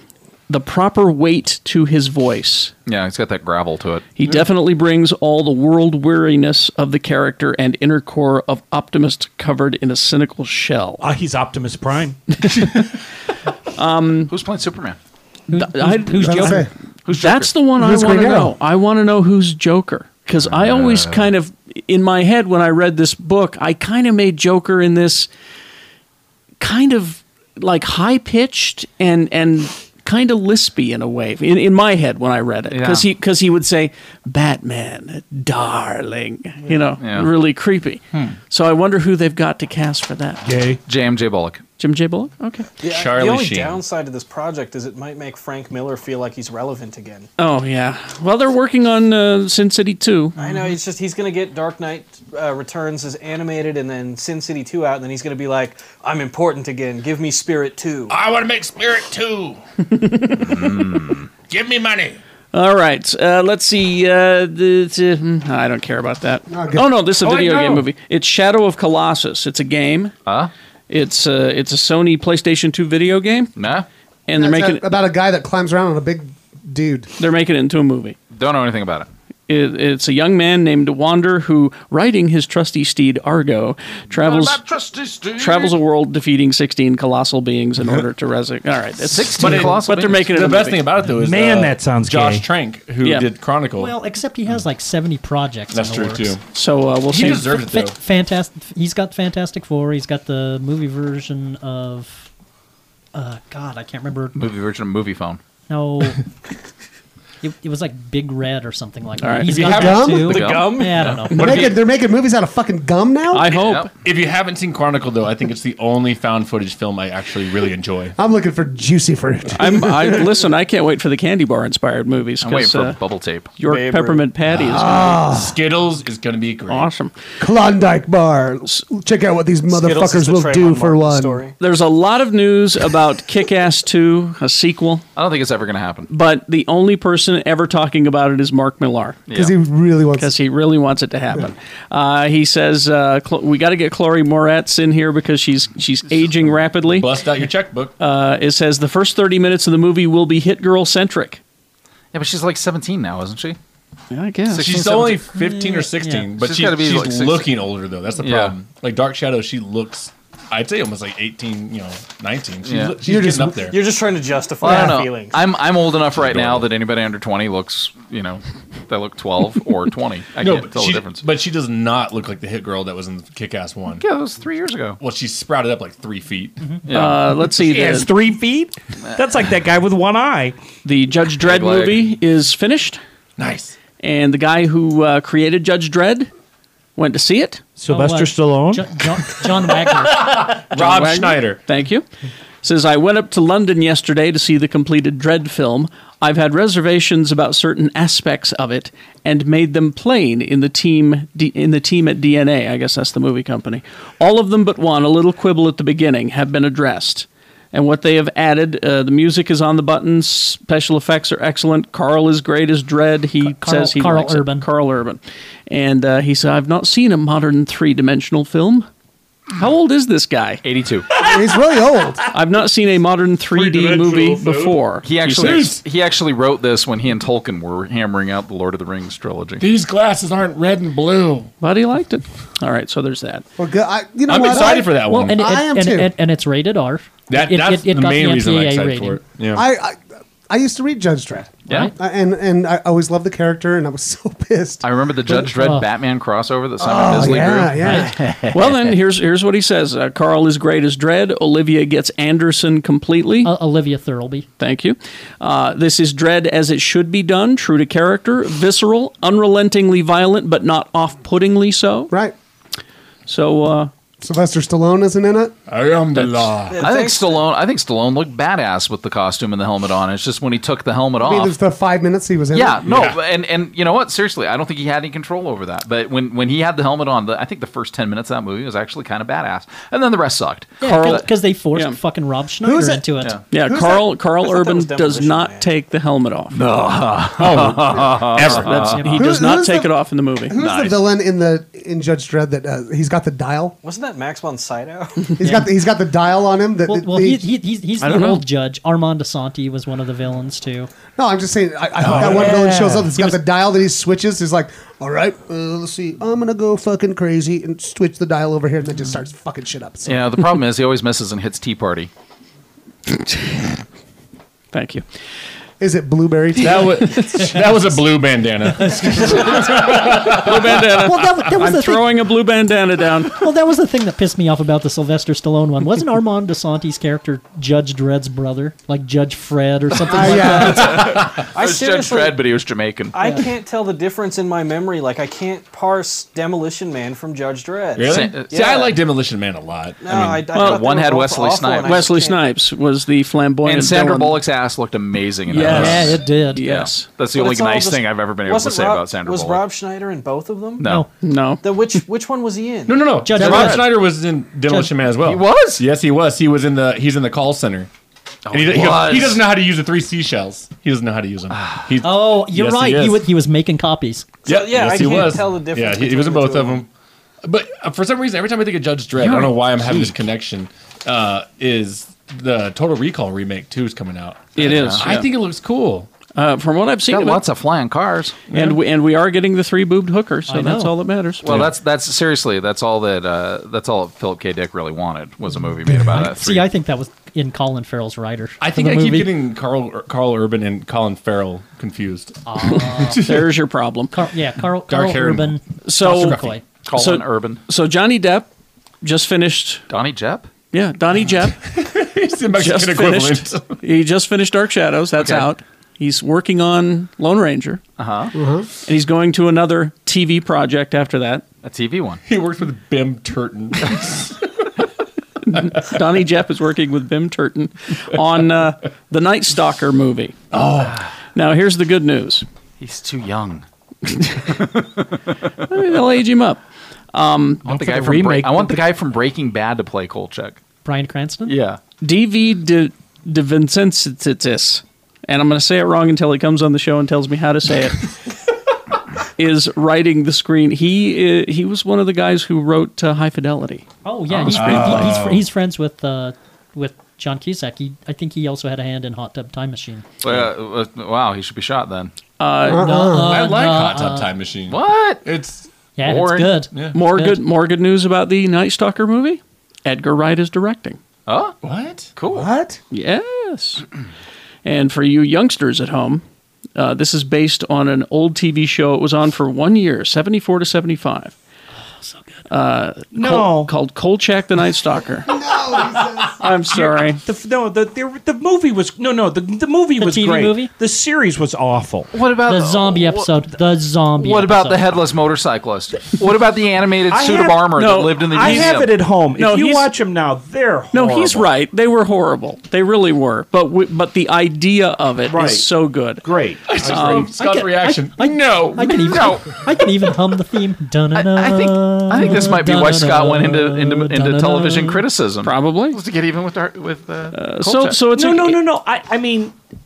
the proper weight to his voice. Yeah, it's got that gravel to it. He definitely brings all the world weariness of the character and inner core of optimist covered in a cynical shell. Ah, he's Optimus Prime. Um, Who's playing Superman? who's Joker? Who's That's the one Who's I want to Green Arrow? know. I want to know who's Joker because I always Uh. kind of in my head when I read this book, I kind of made Joker in this kind of like high pitched and and kind of lispy in a way in, in my head when I read it because Yeah. he because he would say Batman, darling, you know, Yeah. really creepy. Hmm. So I wonder who they've got to cast for that. Yay. JMJ Bullock. Jim J. Bullock. Okay. Yeah, the only downside to this project is it might make Frank Miller feel like he's relevant again. Oh yeah. Well, they're working on uh, Sin City 2. I know it's just he's going to get Dark Knight uh, Returns as animated, and then Sin City Two out, and then he's going to be like, "I'm important again. Give me Spirit 2. I want to make Spirit 2. Give me money. All right. Uh, let's see. Uh, the, the- hmm, I don't care about that. Okay. Oh no, this is a Oh, I video know. game movie. It's Shadow of Colossus. It's a game. Huh? It's a it's a Sony PlayStation 2 video game. Nah. And they're That's making a- about a guy that climbs around on a big dude. they're making it into a movie. Don't know anything about it. It, it's a young man named Wander who, riding his trusty steed Argo, travels Not trusty Steve. travels a world defeating 16 colossal beings in order to resurrect. All right, that's 16 but, it- colossal but they're beings. making it. The a best movie. thing about it, though, is, Man, uh, that sounds Josh gay. Trank, who Yeah. did Chronicle. Well, except he has like 70 projects. That's in the true, works. too. So uh, we'll He see. deserved it, though. Fantastic. He's got Fantastic Four. He's got the movie version of. Uh, God, I can't remember. Movie version of movie phone. No. It, it was like Big Red or something like All that. right. He's If you have got that gum? too. The gum? Yeah, I don't know. They're making, they're making movies out of fucking gum now? If you haven't seen Chronicle, though, I think it's the only found footage film I actually really enjoy. I'm looking for juicy fruit. I'm, I listen. I can't wait for the candy bar inspired movies. I'm waiting 'cause, for uh, Bubble Tape. York Babe peppermint Ruth. patty is Ah. Skittles is going to be great. Awesome. Klondike bar. Check out what these motherfuckers will do for one. There's a lot of news about Kick Ass 2, a sequel, I don't think it's ever going to happen. but the only person ever talking about it is Mark Millar. Because he really wants Because he really wants it to happen. Uh, he says uh, Cl- we got to get Chloe Moretz in here because she's she's aging rapidly. Bust out your checkbook. Uh, it says the first 30 minutes of the movie will be hit girl centric. Yeah, but she's like 17 now, isn't she? Yeah, I guess. she's only 15 or 16, but she's, gotta be, she's like, 16. looking older, though. That's the Yeah. problem. Like Dark Shadow, she looks, I'd say almost like 18, you know, 19. She's, Yeah. lo- she's You're getting just- up there. You're just trying to justify I your don't know. feelings. I'm I'm old enough right now that anybody under 20 looks, you know, they look 12 or 20. I no, can't but tell she, the difference. But she does not look like the hit girl that was in Kick Ass 1. Yeah, that was three years ago. Well, she sprouted up like three feet. Uh, let's see. He has three feet. That's like that guy with one eye. The Judge leg. Dredd movie is finished. Nice. And the guy who uh, created Judge Dredd went to see it. Sylvester Stallone. John, John Wagner. John Rob Wagner. Schneider. Thank you. Says, I went up to London yesterday to see the completed Dread film. I've had reservations about certain aspects of it and made them plain in the team D- in the team at DNA. I guess that's the movie company. All of them but one, a little quibble at the beginning, have been addressed. And what they have added, uh, the music is on the buttons. Special effects are excellent. Carl is great as Dread. He Carl- says he Carl likes it. Urban. Carl Urban, and uh, he said, "I've not seen a modern three-dimensional film." How old is this guy? 82. He's really old. I've not seen a modern 3D movie before. He actually says. he actually wrote this when he and Tolkien were hammering out the Lord of the Rings trilogy. These glasses aren't red and blue. But he liked it. All right, so there's that. Well, good. I, you know I'm what? excited I- for that Well, one. and, it, I am and, too. and- and it's rated R. That- that's the got main reason I'm MPAA excited for it. Yeah. I, I I used to read Judge Dredd. Yeah. Uh, and and I always loved the character, and I was so pissed. I remember the Judge But- Dredd Batman crossover that Simon Oh, Bisley yeah, drew. yeah. well, then here's here's what he says. Uh, Carl is great as Dread. Olivia gets Anderson completely. Olivia Thirlby. Thank you. Uh, this is Dread as it should be done, true to character, visceral, unrelentingly violent, but not off-puttingly so. Right. So uh, Sylvester Stallone isn't in it. I am the law. I think Stallone. I think Stallone looked badass with the costume and the helmet on. It's just when he took the helmet I mean, off. there's the five minutes he was in. Yeah, it. no, and and you know what? Seriously, I don't think he had any control over that. But when when he had the helmet on, the, I think the first ten minutes of that movie was actually kind of badass, and then the rest sucked. Yeah, because they forced fucking Rob Schneider into it. Yeah. yeah, Carl Carl Urban does not take the helmet off. No. oh, ever. That's, he Who- does not who's take the- it off in the movie. Who's the villain in the in Judge Dredd that uh, he's got the dial? Wasn't that Max von Sydow? He's got the, he's got the dial on him. That Well, that well they- he, he, he's, he's I the don't know. old judge. Armand Asante was one of the villains too. No, I'm just saying. I, I hope Oh, that one yeah. villain shows up. He's He got was- the dial that he switches. He's like, all right, uh, let's see. I'm gonna go fucking crazy and switch the dial over here, and then just starts fucking shit up. So. Yeah, the problem is he always misses and hits Tea Party. Thank you. Is it blueberry? Tea? That was, that was a blue bandana. blue bandana. Well, that- that was I'm the thing. throwing a blue bandana down. Well, that was the thing that pissed me off about the Sylvester Stallone one. Wasn't Armand Asante's character Judge Dredd's brother, like Judge Fred or something Uh, like that? I I was Judge seriously- Dredd, but he was Jamaican. I can't tell the difference in my memory. Like I can't parse Demolition Man from Judge Dredd. Really? Yeah. uh, See, I like Demolition Man a lot. No, I- I thought they were both awful, and I Wesley can't- Snipes was the flamboyant. And Sandra villain. Bullock's ass looked amazing. Yes. In that. Yeah, it did. Yes. uh, that's the But only it's all nice just- thing I've ever been able to wasn't say Rob- about Sandra was Bullock. Rob Schneider in both of them? No. no. The which which one was he in? No, no, no. Judge Rob Dredd. Schneider was in Demolition Man as well. He was. Yes, he was. He was in the. He's in the call center. Oh, And he, he he goes- was. he doesn't know how to use the three seashells. He doesn't know how to use them. He's, oh, You're right. He, was, he was making copies. Yeah, yeah, yes, I he can't was. tell the difference Yeah, he, he was in between both the of them. But uh, for some reason, every time I think of Judge Dredd, I You're don't know a why I'm having this connection. Uh, is the Total Recall remake two is coming out? It is. I think it looks cool. Uh, from what I've seen, Got of it- lots of flying cars, and we, and we are getting the three boobed hooker, so I that's know. all that matters. Well, that's that's seriously that's all that uh, that's all Philip K. Dick really wanted was a movie made about that. See, I think that was in Colin Farrell's writer. I for think the I keep movie. getting Carl Carl Urban and Colin Farrell confused. Ah. there's your problem. Car- yeah, Carl, Dark Carl hair and- Urban. So, Russell McCoy. Colin so- Urban. So Johnny Depp just finished. Donnie Jepp. Yeah, Donnie Jepp. He's the Mexican equivalent. Finished, he just finished Dark Shadows. That's Okay. out. He's working on Lone Ranger. Uh-huh. And he's going to another TV project after that. A TV one. He works with Bim Turton. Donnie Jepp is working with Bim Turton on uh, the Night Stalker movie. Oh. Now, here's the good news. He's too young. Maybe they'll age him up. Um, I want, the guy, from Break- I want the guy from Breaking Bad to play Kolchak. Brian Cranston? Yeah. DV de, de Vincenzitis, and I'm going to say it wrong until he comes on the show and tells me how to say it. is writing the screen. He uh, he was one of the guys who wrote uh, High Fidelity. Oh yeah, Ah. he's, screenplay. he- he's, fr- he's friends with uh, with John Cusack. He, I think he also had a hand in Hot Tub Time Machine. Uh, uh, wow, he should be shot then. Uh, no, uh, I like no, Hot Tub uh, Time Machine. What? It's Yeah, boring. it's good. Yeah. More good. more good news about the Night Stalker movie. Edgar Wright is directing. Oh, what? Cool. What? Yes. and for you youngsters at home, uh, this is based on an old TV show. It was on for one year, seventy four to seventy five. Uh, No. Kol- called Kolchak the Night Stalker. I'm sorry. The, f- no, the, the the movie was no, no. The, the movie was TV great. movie? The series was awful. What about the zombie episode? the zombie. What about the episode. headless motorcyclist? What about the animated I suit have- of armor no, that lived in the I museum? have it at home. If No, you he's- watch them now, they're No, horrible. he's right. They were horrible. They really were. But we, but the idea of it is Right. so good. Great. Um, Scott's reaction. I, no, I can even No. I can even hum the theme. I, think I think this might be why Scott went into into, into television criticism. Probably. to get even with our, with uh, so Kolchak. so it's no, a- no, no, no. I, I mean,